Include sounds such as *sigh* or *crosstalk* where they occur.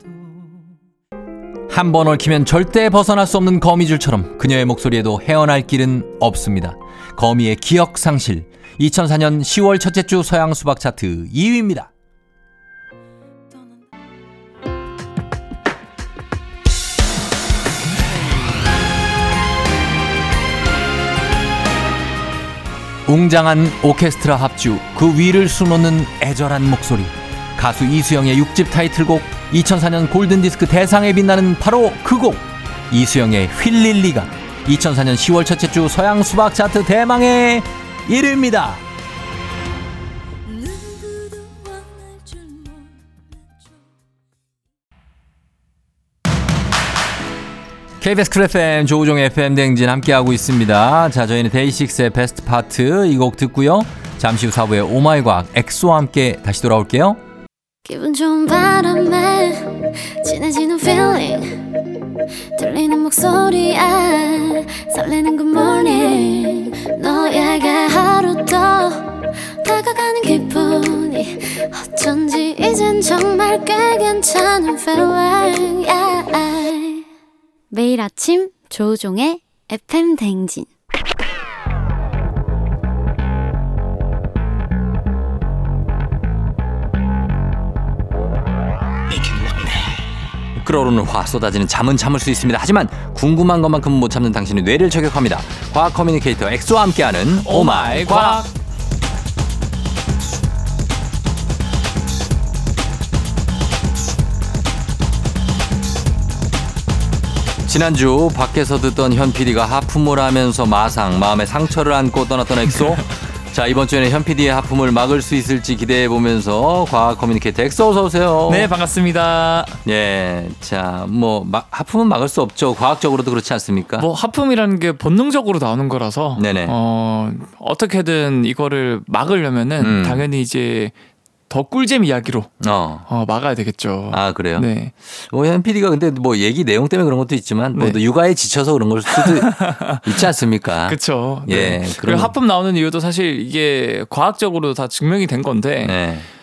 한 번 얽히면 절대 벗어날 수 없는 거미줄처럼 그녀의 목소리에도 헤어날 길은 없습니다. 거미의 기억 상실 2004년 10월 첫째 주 서양 수박 차트 2위입니다. 웅장한 오케스트라 합주 그 위를 수놓는 애절한 목소리 가수 이수영의 6집 타이틀곡 2004년 골든디스크 대상에 빛나는 바로 그 곡 이수영의 휠릴리가 2004년 10월 첫째 주 서양 수박 차트 대망의 1위입니다. KBS 쿨 FM 조우종의 FM 댕진 함께하고 있습니다. 자, 저희는 데이식스의 베스트 파트 이 곡 듣고요. 잠시 후 4부에 오마이 과학 엑소와 함께 다시 돌아올게요. 기분 좋은 바람에 진해지는 feeling 들리는 목소리에 설레는 good morning 너에게 하루 더 다가가는 기분이 어쩐지 이젠 정말 꽤 괜찮은 feeling yeah. 매일 아침 조우종의 FM 댕진 끓어오르는 화 쏟아지는 잠은 참을 수 있습니다. 하지만 궁금한 것만큼은 못 참는 당신의 뇌를 저격합니다. 과학 커뮤니케이터 엑소와 함께하는 오마이 과학. 지난주 밖에서 듣던 현 PD가 하품을 하면서 마상 마음에 상처를 안고 떠났던 엑소. *laughs* 자 이번 주에는 현 PD의 하품을 막을 수 있을지 기대해 보면서 과학 커뮤니케이터 엑소 어서 오세요. 네, 반갑습니다. 예, 자, 뭐, 마, 하품은 막을 수 없죠. 과학적으로도 그렇지 않습니까? 뭐 하품이라는 게 본능적으로 나오는 거라서 네네. 어, 어떻게든 이거를 막으려면은 음. 당연히 이제 더 꿀잼 이야기로 어. 어, 막아야 되겠죠. 아, 그래요? 네. 뭐, 현 PD가 근데 뭐 얘기 내용 때문에 그런 것도 있지만, 뭐, 네. 육아에 지쳐서 그런 걸 수도 *laughs* 있지 않습니까? 그렇죠. 예, 네. 그리고 하품 나오는 이유도 사실 이게 과학적으로 다 증명이 된 건데 네.